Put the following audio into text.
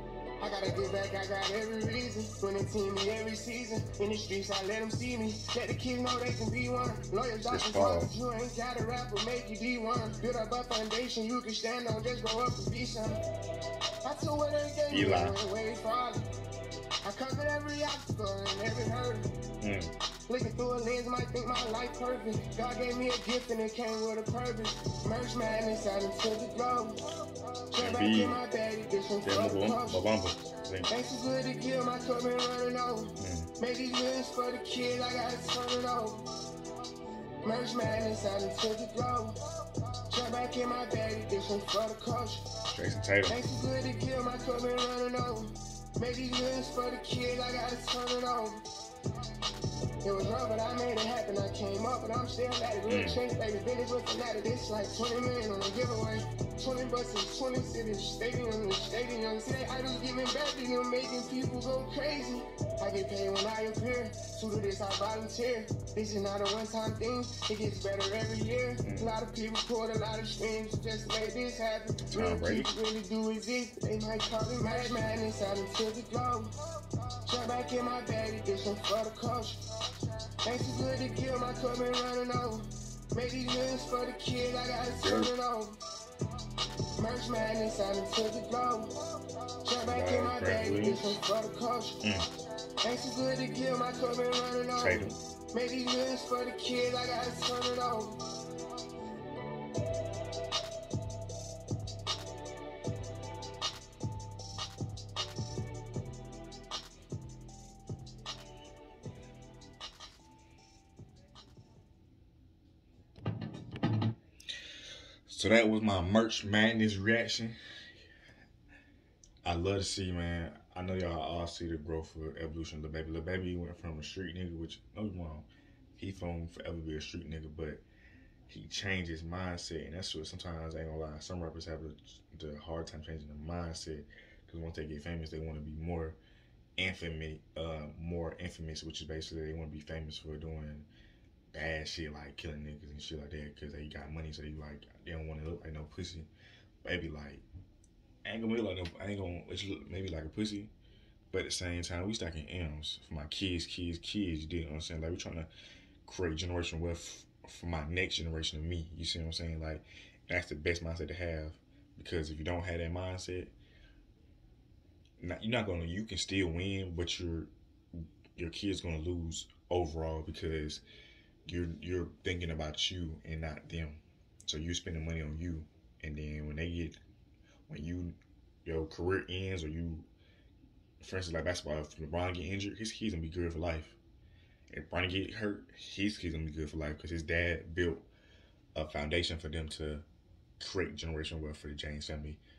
I gotta get back, I got every reason. When they team me every season. In the streets, I let them see me. Let the kids know they can be one. Doctors, fall. doctors, you ain't got a rap will make you D1. Build up a foundation you can stand on, just grow up and be something. I took what they gave me Eli. and went way farther. I conquered every obstacle and every hurdle. Mm. Looking through a lens might think my life perfect. God gave me a gift and it came with a purpose. Merch madness out into the globe. Jump back in my bag, this one That for the Mo Bamba, culture. Mo Bamba. thing. Thanks is good to give, my cup been running over. Mm. Make these millions for the kids, I gotta turn it over. Merch madness out into the globe. Jump back in my bag, for the culture. Jayson Tatum. Thanks is good to give, my cup been running over. These millions for the kids, I gotta turn it over. It was rough, but I made it happen. I came up, and I'm still at it. Real Mm. change, baby. Business with fanatic. This like 20 million on a giveaway. 20 buses, 20 cities, stadium to stadium. See, they idols giving back to them, making people go crazy. I get paid when I appear. To do this, I volunteer. This is not a one-time thing. It gets better every year. A lot of people pulled a lot of strings just to make this happen. Real people really do exist. They might call it mad madness out into the globe. Jump back in my bag, this one for the culture. Thanks is good to give, my cup been running over. Make these millions for the kids, I gotta turn it over. Merch madness out into the globe. Jump back in my bag, this one for the culture. Mm. Is good to give, my cup been running over. Make these millions for the kids, I gotta turn it over. So that was my merch madness reaction. I love to see, man. I know y'all all see the growth of evolution of the baby. The baby went from a street nigga, which no wrong, he from forever be a street nigga, but he changed his mindset, and that's what sometimes I ain't gonna lie. Some rappers have the hard time changing their mindset because once they get famous, they want to be more infamous, uh, more infamous, which is basically they want to be famous for doing bad shit like killing niggas and shit like that because they got money, so they like they don't want to look like no pussy. Maybe like I ain't gonna look like no, I ain't gonna let you look maybe like a pussy, but at the same time we stacking M's for my kids, kids, kids. You dig what I'm saying? Like we trying to create generational wealth for my next generation of me. You see what I'm saying? Like that's the best mindset to have because if you don't have that mindset, not, you're not gonna. You can still win, but your your kid's gonna lose overall because you're you're thinking about you and not them. So you're spending money on you, and then when they get when you your career ends or you, for instance, like basketball, if LeBron get injured, he's he's gonna be good for life. If Bronny get hurt, he's he's gonna be good for life because his dad built a foundation for them to create generational wealth for the James family